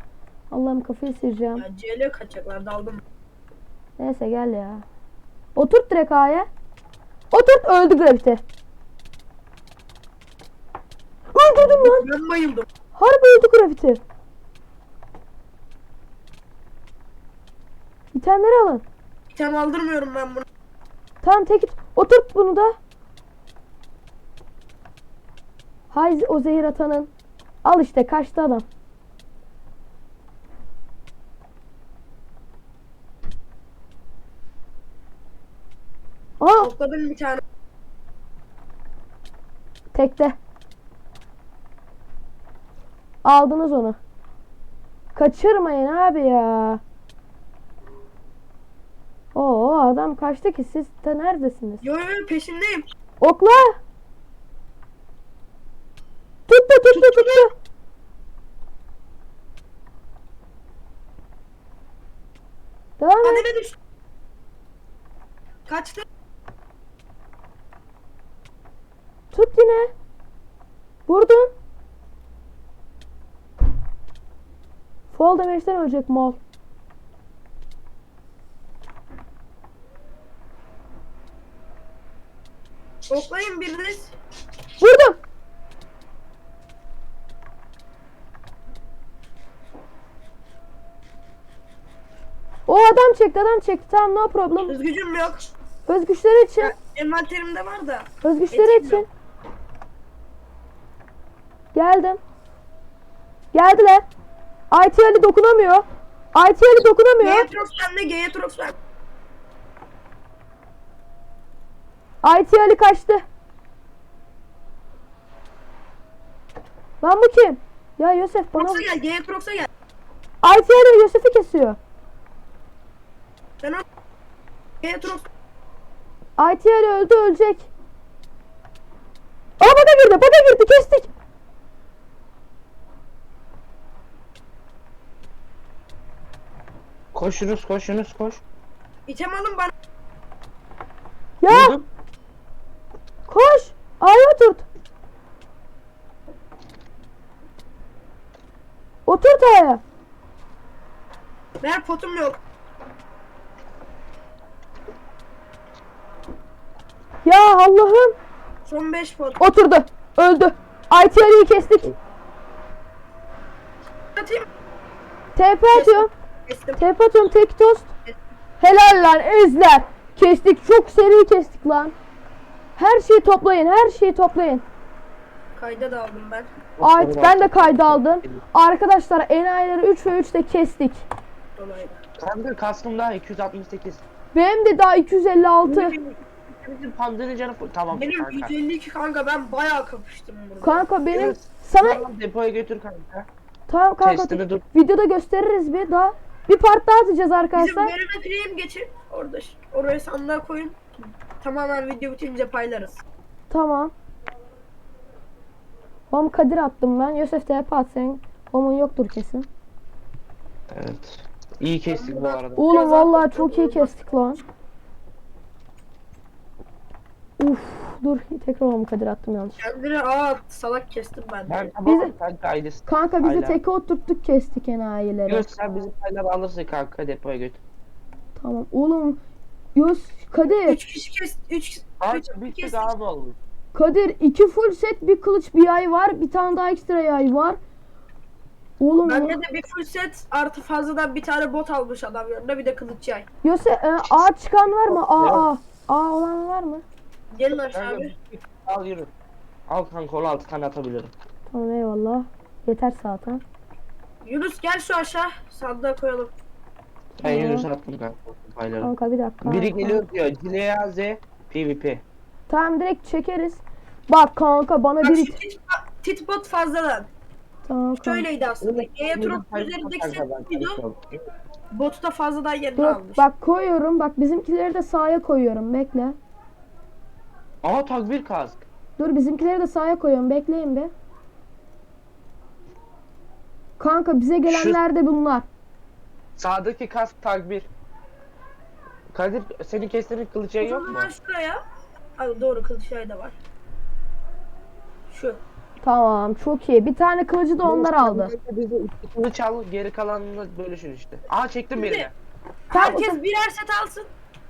Allah'ım kafayı sıyıracağım. Ya CL kaçacaklar daldım. Neyse gel ya. Oturt direkt A'ya. Oturt öldü gravite. Öldürdüm lan. Ben bayıldım. Harbi öldü gravite. İtemleri alın. İtem aldırmıyorum ben bunu. Tamam tek oturt bunu da. Hay o zehir atanın. Al işte kaçtı adam. Aa Topladım bir tane. tekte. Aldınız onu. Kaçırmayın abi ya. Oo adam kaçtı ki siz de neredesiniz? Yo yo peşindeyim. Okla. Tuttu tuttu tuttu. Devam et. Kademe düştü. Kaçtı. Tut yine. Vurdun. Fall damage'den ölecek mal. Oklayın biriniz. Vurdum. O adam çekti adam çekti tamam no problem. Özgücüm yok. Öz güçleri için. Ya, envanterimde var da. Öz güçleri Etim için. yok. Geldim. Geldiler. IT Ali dokunamıyor. IT Ali dokunamıyor. Geatrox bende. Geatrox bende. IT Ali kaçtı. Lan bu kim? Ya Yosef bana... Prox'a gel. Geatrox'a gel. IT Ali Yosef'i kesiyor. Sen o... IT Ali öldü ölecek. Aa bana girdi bana girdi kestik. Koşunuz koşunuz koş. İtem alın bana. Ya Vurdum. koş. A'ya oturt. Oturt A'ya. Ver potum yok. Ya Allah'ım. Son 5 pot. Oturdu. Öldü. IT Ali'yi kestik. Atayım. TP atıyorum. Kestim. TP atıyorum tek tost. Helal lan ezler. Kestik çok seri kestik lan. Her şeyi toplayın her şeyi toplayın. Kayda da aldım ben. Ait ben de kayda aldım. Arkadaşlar enayileri 3 ve 3 de kestik. Dolaylı. Kanka kaskım daha 268. Benim de daha 256. Bizim pandemi canı. Tamam Benim kanka. 152 kanka ben bayağı kapıştım burada. Kanka benim Evet. sana Tamam, depoya götür kanka. tamam kanka Testini dur. videoda gösteririz bir daha. Bir part daha atacağız Bizim arkadaşlar. perimetreyi geçin. Orada oraya sandığa koyun. Tamamen video bitince paylarız. Tamam. Hom Kadir attım ben. Yosef TP at senin. Hom'un yoktur kesin. Evet. İyi kestik bu arada. Oğlum vallahi çok iyi kestik lan. Uf dur tekrar Hom Kadir attım yanlış. Kendini aa salak kestim ben. Ben tamam Bizi- kanka ailesi. Kanka bizi Hala. teke oturttuk kestik enayileri. Yok sen bizim payları alırsın kanka depoya götür. Tamam oğlum. Yos Kadir. 3 kişi kes 3 Kanka bir tık daha mı olmuş? Kadir iki full set bir kılıç bir yay var. Bir tane daha ekstra yay var. Oğlum Bende de bir full set artı fazladan bir tane bot almış adam yanında bir de kılıç yay. Yosef e, A çıkan var mı? A A. A olan var mı? Gelin aşağı tık al yürü. Al kanka onu 6 tane atabilirim. Tamam eyvallah. Yeter zaten. Yunus gel şu aşağı sandığa koyalım. Ben Tamam. Yunus'a attım kanka payları. Kanka bir dakika. Biri geliyor diyor. Cilea Z PvP. Tamam direkt çekeriz. Bak kanka bana Bak biri... şu tit, tit bot fazladan. Tamam. Şöyleydi aslında. Geatrox üzerindeki set buydu. Botu da fazladan yerine Dur almış. bak koyuyorum. Bak bizimkileri de sağa koyuyorum. Bekle. Aa takbir kask. Dur bizimkileri de sağa koyuyorum. Bekleyin be. Kanka bize gelenler de bunlar. Sağdaki kask takbir. Kadir senin kestiğin kılıç O yayı yok mu? zaman şuraya. Ay, doğru kılıç yay da var. Şu. Tamam çok iyi. Bir tane kılıcı da onlar aldı. Bizi iki kılıç al geri kalanını bölüşün işte. Aa çektim birini. Herkes birer set alsın.